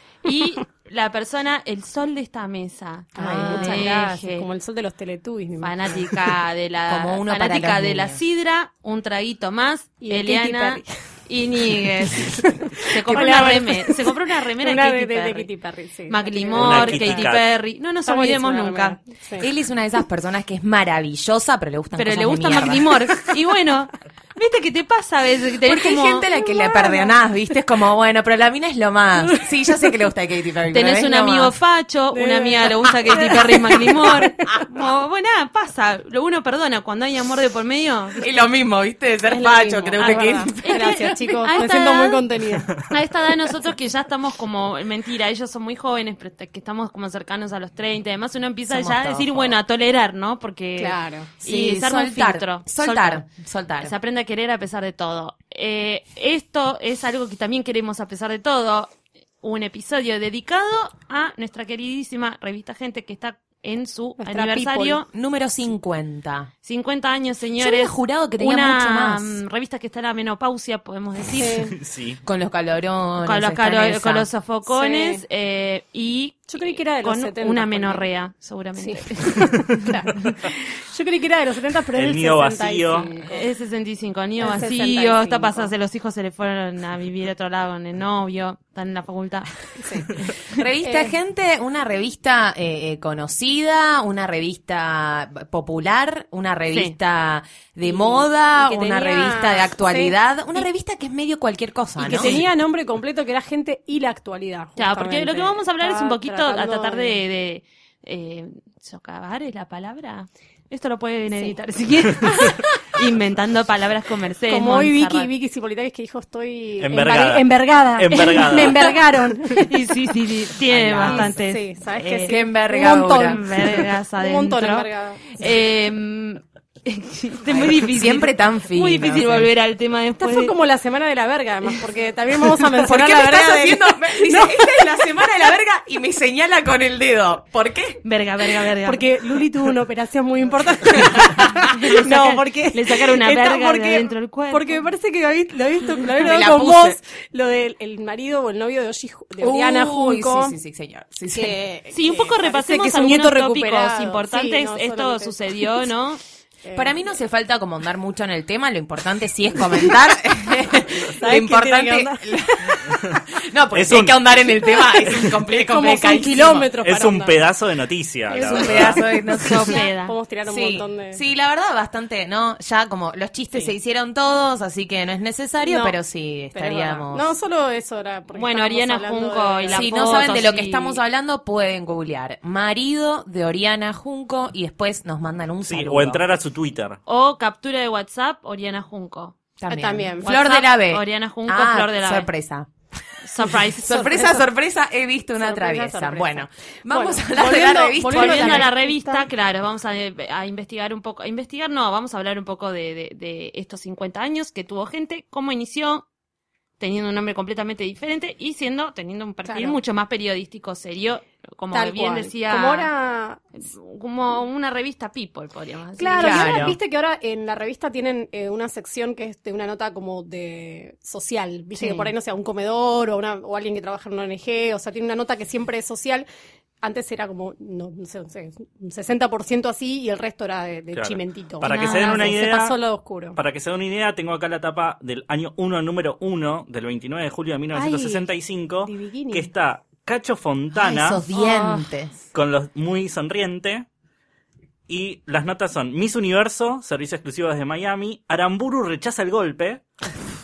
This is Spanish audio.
Y la persona, el sol de esta mesa. Ay, Ah, muchas eje. gracias. Como el sol de los teletubbies. mi madre. Fanática de la Como uno para fanática los de la niños. sidra, un traguito más, Y de Eliana Katy Iníguez. se compró Una una vez- remera, se compró una remera Una de de, de- de Katy Kitty Perry. Perry. sí. Una Macklemore, Kitty Katy Kat. Perry. No nos Está buenísima olvidemos la nunca. remera, sí. Él es una de esas personas que es maravillosa, pero le gustan Pero cosas le de gusta mierda. Macklemore. Y bueno, viste que te pasa a veces que tenés Porque hay como- gente a la que le perdonás, ¿viste? Es como, bueno, pero la mina es lo más. Sí, yo sé que le gusta a Katy Perry. pero Tenés es un lo amigo más. facho, una amiga lo usa Katy Perry y Macklemore. Como, bueno, nada, pasa. Lo uno perdona cuando hay amor de por medio. Y lo mismo, ¿viste? De ser Es lo facho, mismo. creo Ah, que es verdad. Katy Gracias, chicos. A Me esta siento muy edad- contenida. A esta edad nosotros que ya estamos como, mentira, ellos son muy jóvenes, pero que estamos como cercanos a los 30. Además uno empieza Somos ya a todos decir, jóvenes. bueno, a tolerar, ¿no? Porque... Claro. Y Sí, se arma un soltar, filtro. soltar, soltar. Se aprende a querer a pesar de todo. Eh, esto es algo que también queremos a pesar de todo. Un episodio dedicado a nuestra queridísima revista Gente que está en su Nuestra aniversario. Número 50. 50 años, Yo había señores. jurado que tenía Una mucho más. mm, revista que está en la menopausia, podemos decir. Sí. Con los calorones. Con los, está en calo- esa. con los sofocones Sí. eh, y Yo creí que era de los con 70, una porque- menorrea, Sí. seguramente. Claro. Yo creí que era de los 70, pero El es del nido vacío. 65. Es 65, niño Es vacío, 65. está pasando, los hijos se le fueron a vivir a otro lado con el novio, están en la facultad. Revista Eh. Gente, una revista eh, eh, conocida, una revista popular, una revista de Y- moda, y que una tenía- revista de actualidad, una Y- revista que es medio cualquier Ah, cosa, Y que ¿no? tenía nombre completo que era gente y la actualidad. Claro, porque lo que justamente. vamos a hablar es un Estaba poquito a tratando tratar de, de eh, socavar, es la palabra. Esto lo pueden editar si quieren. Inventando palabras con Mercedes. Como hoy Vicky, Montserrat. Vicky Cipolitakis que dijo estoy Envergada. embarga- envergada. Envergada. Me envergaron. Y sí, sí, sí, tiene Ay, bastantes. Sí, sabes que eh, sí. Qué envergadura. Un montón. vergas Un montón adentro. envergada. Eh, es muy difícil. Siempre tan fino. Muy difícil volver al tema Esta después. fue de- como la semana de la verga, además, porque también vamos a mencionar la me verga. de- Me dice, esta es la semana de la verga y me señala con el dedo. ¿Por qué? Verga, verga, verga. Porque Luli tuvo una operación muy importante. Le sacan- le sacaron una Está verga de adentro del cuerpo. Porque me parece que lo habéis, lo habéis to- lo habéis Me la hablado con puse. vos, lo del el marido o el novio de, Oshi, de Oriana Uy, Junco. Sí, sí, sí, señor. Sí, señor. que- Sí, un que poco parece repasemos que es un algunos nieto tópicos recuperado. importantes. Sí, no, Esto solamente- sucedió, ¿no? eh, Para mí no hace falta como andar mucho en el tema, lo importante sí es comentar. lo qué tiene importante. que andar? no, porque Es si hay un- que andar en el tema es un compli- como son complicadísimo. kilómetros Es para un andar. pedazo de noticia. Es la un verdad. pedazo de noticia. Sopeda. Podemos tirar un Sí, montón de... sí, la verdad, bastante, ¿no? Ya como los chistes Sí. se hicieron todos, así que no es necesario, No, pero sí pero es estaríamos. verdad. no, solo eso era. porque Bueno, estábamos Oriana hablando Junco de- y la si no foto, saben de lo que sí. estamos hablando, pueden googlear marido de Oriana Junco y después nos mandan un Sí, saludo. o entrar a su Twitter. O captura de WhatsApp, Oriana Junco. También. Ah, también. Flor WhatsApp, de la B. Oriana Junco, Ah, Flor de la B. Sorpresa. Surprise. Sorpresa, sorpresa, he visto una Sorpresa, traviesa. sorpresa. Bueno, vamos Bueno, a hablar de la volviendo- revista. Volviendo a la la revista, revista. claro, vamos a, a investigar un poco. A investigar no, vamos a hablar un poco de, de- de estos 50 años que tuvo gente, cómo inició teniendo un nombre completamente diferente y siendo teniendo un perfil Claro. mucho más periodístico, serio, como Tal bien cual. decía, Como ahora como una revista People, podríamos decir. Claro, y ahora Claro. viste que ahora en la revista tienen eh, una sección que es de una nota como de social, viste Sí. que por ahí no sea un comedor o, una, o alguien que trabaja en una ONG, o sea, tiene una nota que siempre es social. Antes era como, no, no sé, no sé, un 60% así y el resto era de, de Claro. chimentito. Para que Nada, se den una se- Se idea- pasó lo oscuro. Para que se den una idea, tengo acá la tapa del año 1, número 1, del 29 de julio de 1965, Ay, de bikini. que está Cacho Ay, Fontana esos dientes. con los muy sonriente. Y las notas son Miss Universo, servicio exclusivo desde Miami, Aramburu rechaza el golpe,